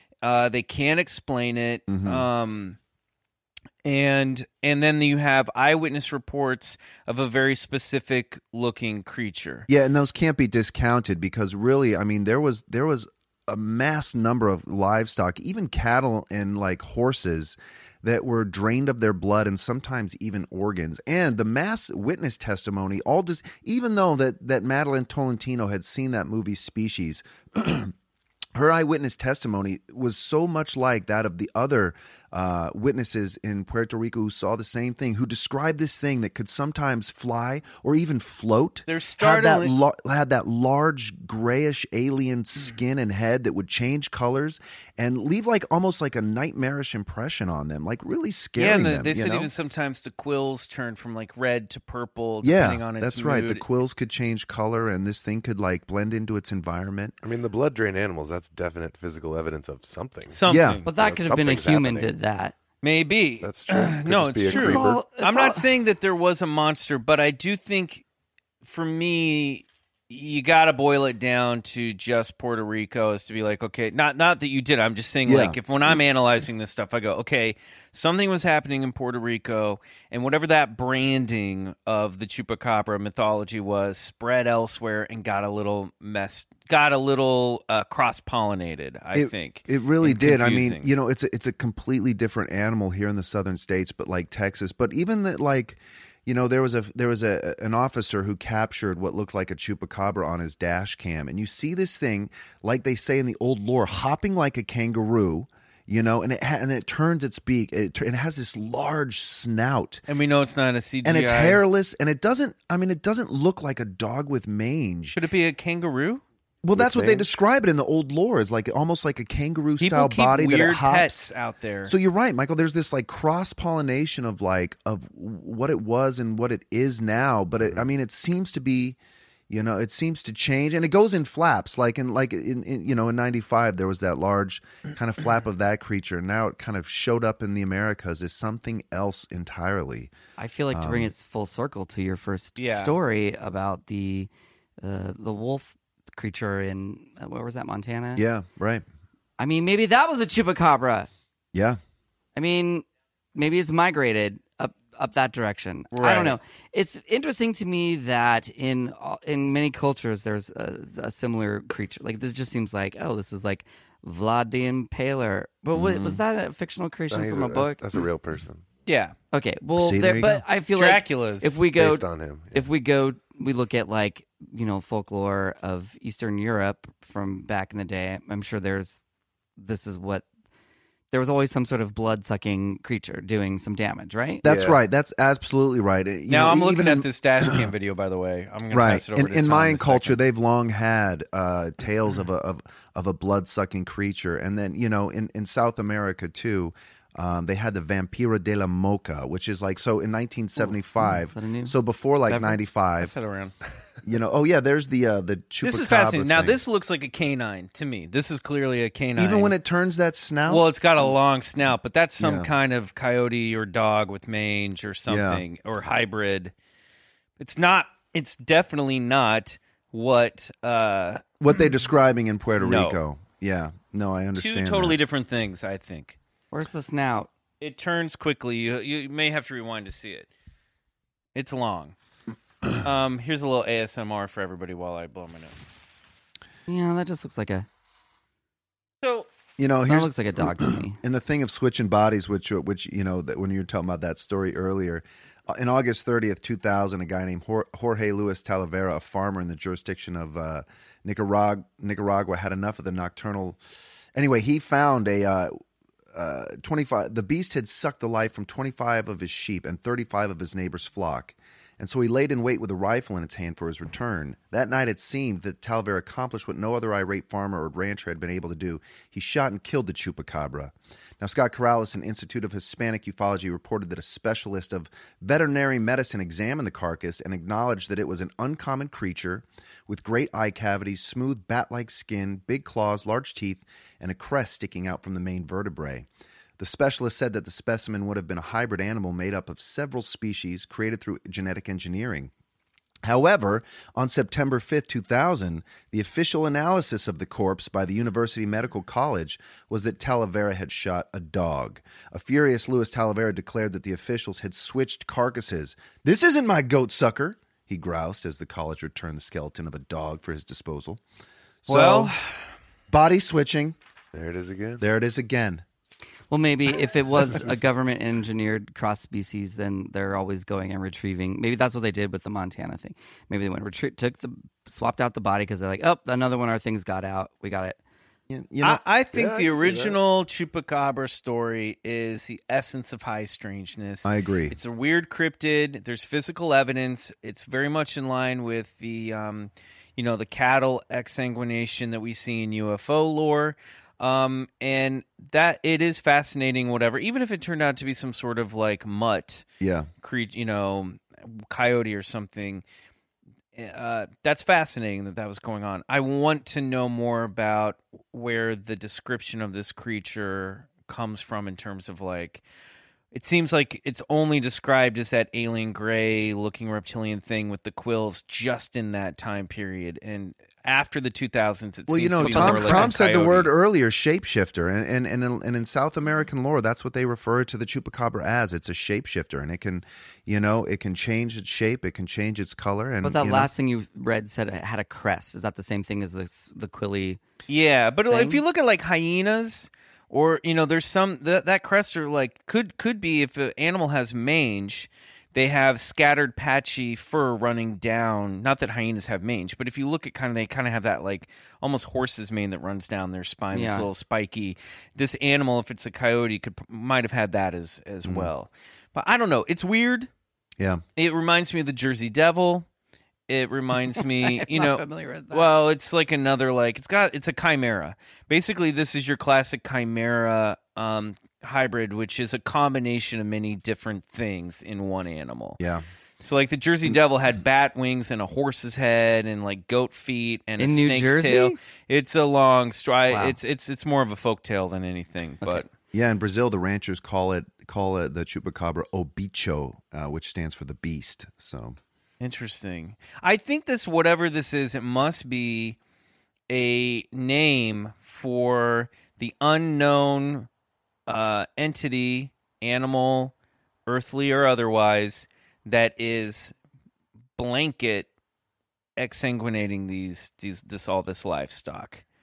Uh, they can't explain it. Mm-hmm. Um, and and then you have eyewitness reports of a very specific looking creature. Yeah, and those can't be discounted because really, I mean, there was there was a mass number of livestock, even cattle and like horses that were drained of their blood and sometimes even organs. And the mass witness testimony all just even though that that Madeline Tolentino had seen that movie Species, her eyewitness testimony was so much like that of the other uh, witnesses in Puerto Rico who saw the same thing, who described this thing that could sometimes fly or even float. They're Had that, startling- Hmm. lo- had that large grayish alien skin and head that would change colors and leave like almost like a nightmarish impression on them, like really scaring Yeah, and them. they you said know? even sometimes the quills turn from like red to purple yeah, depending on its that's right. The mood. quills could change color, and this thing could like blend into its environment. I mean, the blood drain animals, that's definite physical evidence of something. Something. Yeah. But Yeah, that could have been a something's human happening. did that. Maybe. Uh, That's true. Could no, just it's be a true. creeper. It's all- it's I'm not all- saying that there was a monster, but I do think for me you got to boil it down to just Puerto Rico is to be like, okay, not not that you did. I'm just saying Yeah. like if when I'm analyzing this stuff, I go, okay, something was happening in Puerto Rico and whatever that branding of the chupacabra mythology was spread elsewhere and got a little messed got a little uh, cross-pollinated, I It- think. It really and did. I mean, confusing. you know, it's a, it's a completely different animal here in the southern states, but like Texas, but even that like you know, there was a there was a an officer who captured what looked like a chupacabra on his dash cam, and you see this thing, like they say in the old lore, hopping like a kangaroo, you know, and it ha- and it turns its beak, it, tur- and it has this large snout, and we know it's not a CGI. and it's hairless, and it doesn't. I mean, it doesn't look like a dog with mange. Should it be a kangaroo? Well, that's what they mange? describe it in the old lore is like almost like a kangaroo People style keep body weird that it hops. pets out there. So you're right, Michael. There's this like cross pollination of like of what it was and what it is now. But it, I mean, it seems to be, you know, it seems to change, and it goes in flaps. Like in like in, in you know in '95 there was that large kind of flap of that creature. Now it kind of showed up in the Americas as something else entirely. I feel like to bring it full circle to your first Yeah. story about the uh, the wolf creature in uh, where was that Montana? Yeah, right. I mean, maybe that was a chupacabra. Yeah, I mean, maybe it's migrated up up that direction. I Right. don't know. It's interesting to me that in all- in many cultures there's a, a similar creature. Like this just seems like oh, this is like Vlad the Impaler. But wa- was that a fictional creation He's from a- a book? That's, that's a real person yeah, Okay, well, See, there, there you but go. I feel Dracula's like if we go based on him. if we go we look at like you know folklore of eastern europe from back in the day i'm sure there's this is what there was always some sort of blood sucking creature doing some damage right that's Yeah. right. That's absolutely right. You now know, e-, I'm even looking in- at this dash cam video, by the way. I'm gonna pass right it over in, to in Tom mayan a culture second. they've long had uh, tales of a of, of a blood-sucking creature and then you know in, in south america too um, they had the vampira de la moca which is like so in 1975 Oh, that a new so before like beverage? 95 Set around. you know oh yeah there's the uh, the chupacabra This is fascinating. Now thing. this looks like a canine to me. This is clearly a canine. even when it turns that snout well, it's got a long snout, but that's some Yeah. kind of coyote or dog with mange or something or hybrid. It's not. It's definitely not what uh, What they're describing in Puerto No. Rico. Yeah. No, I two understand. totally that. different things. I think Where's the snout? it turns quickly. You you may have to rewind to see it. It's long. um, here's a little ASMR for everybody while I blow my nose. Yeah, that just looks like a So You know, that Oh, here's looks like a dog to me. and the thing of switching bodies, which which you know that when you were talking about that story earlier, uh, in August thirtieth, two thousand, a guy named Jor- Jorge Luis Talavera, a farmer in the jurisdiction of uh, Nicaragua, Nicaragua, had enough of the nocturnal. Anyway, he found a. Uh, uh, 25 the beast had sucked the life from 25 of his sheep and 35 of his neighbor's flock and so he laid in wait with a rifle in its hand for his return that night it seemed that talavera accomplished what no other irate farmer or rancher had been able to do he shot and killed the chupacabra now scott corrales an institute of hispanic ufology reported that a specialist of veterinary medicine examined the carcass and acknowledged that it was an uncommon creature with great eye cavities smooth bat-like skin big claws large teeth and a crest sticking out from the main vertebrae. The specialist said that the specimen would have been a hybrid animal made up of several species created through genetic engineering. However, on September 5th, 2000, the official analysis of the corpse by the University Medical College was that Talavera had shot a dog. A furious Louis Talavera declared that the officials had switched carcasses. This isn't my goat sucker, he groused as the college returned the skeleton of a dog for his disposal. So, Well- body switching. There it is again. There it is again. Well, maybe if it was a government engineered cross species, then they're always going and retrieving. Maybe that's what they did with the Montana thing. Maybe they went retrie- took the swapped out the body because they're like, oh, another one. Our things got out. We got it. I, I think Yeah, I the can see that. original Chupacabra story is the essence of high strangeness. I agree. It's a weird cryptid. There's physical evidence. It's very much in line with the, um, you know, the cattle exsanguination that we see in UFO lore. Um, and that it is fascinating, whatever, even if it turned out to be some sort of like mutt Yeah. creature, you know, coyote or something. Uh, that's fascinating that that was going on. I want to know more about where the description of this creature comes from in terms of like. It seems like it's only described as that alien gray looking reptilian thing with the quills just in that time period. And after the 2000s, it Well, seems you know, to be more Tom, like a Tom said the word coyote. earlier, shapeshifter, and, and and in- and in South American lore, that's what they refer to the chupacabra as. It's a shapeshifter, and it can, you know, it can change its shape, it can change its color, and But that you know- last thing you read said it had a crest. Is that the same thing as this the quilly? Yeah, but like, if thing. you look at like hyenas, or you know, there's some that that crest are like could could be if an animal has mange, they have scattered patchy fur running down. Not that hyenas have mange, but if you look at kind of they kind of have that like almost horse's mane that runs down their spine. This Yeah. little spiky. This animal, if it's a coyote, could might have had that as as well. But I don't know. It's weird. yeah, It reminds me of the Jersey Devil. It reminds me, you not know, familiar with that. well, it's like another like it's got it's a chimera. Basically, this is your classic chimera um, hybrid, which is a combination of many different things in one animal. yeah. So, like the Jersey Devil had bat wings and a horse's head and like goat feet and a In New snake's Jersey? tail. It's a long stride. Wow. It's it's it's more of a folk tale than anything, but. Yeah, in Brazil, the ranchers call it call it the chupacabra obicho, uh, which stands for the beast. So Interesting. I think this, whatever this is, it must be a name for the unknown uh, entity, animal, earthly or otherwise, that is blanket exsanguinating these these this all this livestock.